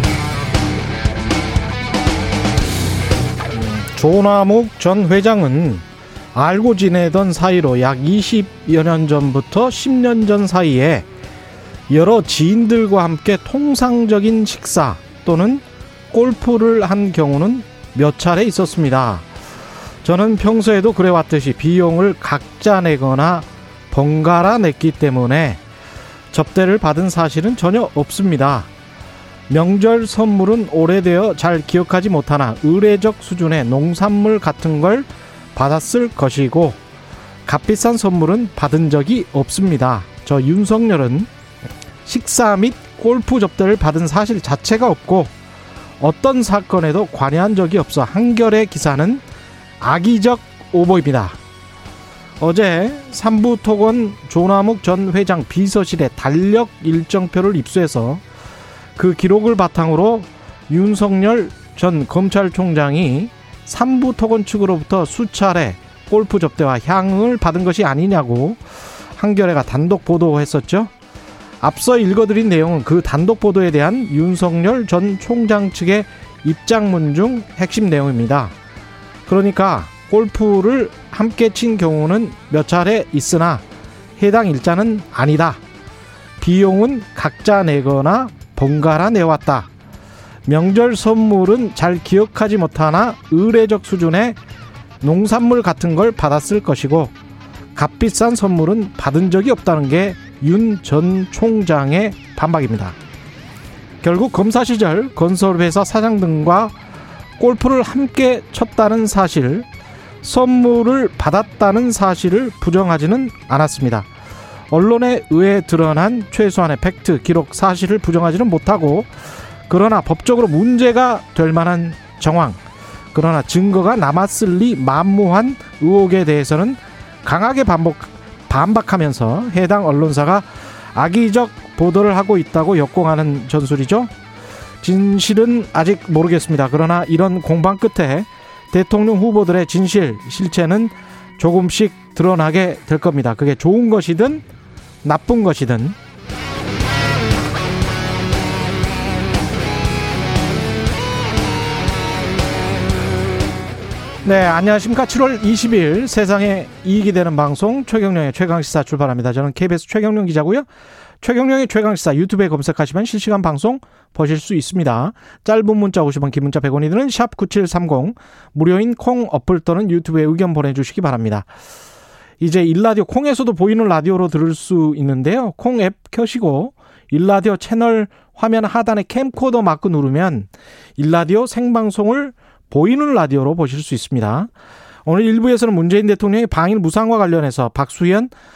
조남욱 전 회장은 알고 지내던 사이로 약 20여 년 전부터 10년 전 사이에 여러 지인들과 함께 통상적인 식사 또는 골프를 한 경우는 몇 차례 있었습니다. 저는 평소에도 그래왔듯이 비용을 각자 내거나 번갈아 냈기 때문에 접대를 받은 사실은 전혀 없습니다. 명절 선물은 오래되어 잘 기억하지 못하나 의례적 수준의 농산물 같은 걸 받았을 것이고 값비싼 선물은 받은 적이 없습니다. 저 윤석열은 식사 및 골프 접대를 받은 사실 자체가 없고 어떤 사건에도 관여한 적이 없어 한결의 기사는 악의적 오보입니다. 어제 삼부토건 조남욱 전 회장 비서실에 달력 일정표를 입수해서 그 기록을 바탕으로 윤석열 전 검찰총장이 삼부토건 측으로부터 수차례 골프 접대와 향응을 받은 것이 아니냐고 한겨레가 단독 보도했었죠. 앞서 읽어드린 내용은 그 단독 보도에 대한 윤석열 전 총장 측의 입장문 중 핵심 내용입니다. 그러니까 골프를 함께 친 경우는 몇 차례 있으나 해당 일자는 아니다. 비용은 각자 내거나 번갈아 내왔다. 명절 선물은 잘 기억하지 못하나 의례적 수준의 농산물 같은 걸 받았을 것이고 값비싼 선물은 받은 적이 없다는 게 윤 전 총장의 반박입니다. 결국 검사 시절 건설회사 사장 등과 골프를 함께 쳤다는 사실, 선물을 받았다는 사실을 부정하지는 않았습니다. 언론에 의해 드러난 최소한의 팩트, 기록, 사실을 부정하지는 못하고 그러나 법적으로 문제가 될 만한 정황, 그러나 증거가 남았을 리 만무한 의혹에 대해서는 강하게 반복, 반박하면서 해당 언론사가 악의적 보도를 하고 있다고 역공하는 전술이죠. 진실은 아직 모르겠습니다. 그러나 이런 공방 끝에 대통령 후보들의 진실, 실체는 조금씩 드러나게 될 겁니다. 그게 좋은 것이든 나쁜 것이든 네, 안녕하십니까. 7월 20일 세상에 이익이 되는 방송 최경령의 최강시사 출발합니다. 저는 KBS 최경령 기자고요. 최경령의 최강시사 유튜브에 검색하시면 실시간 방송 보실 수 있습니다. 짧은 문자 50원, 긴 문자 100원이 드는 샵 9730 무료인 콩 어플 또는 유튜브에 의견 보내주시기 바랍니다. 이제 일라디오 콩에서도 보이는 라디오로 들을 수 있는데요. 콩 앱 켜시고 일라디오 채널 화면 하단에 캠코더 마크 누르면 일라디오 생방송을 보이는 라디오로 보실 수 있습니다. 오늘 1부에서는 문재인 대통령의 방일 무상과 관련해서 박수현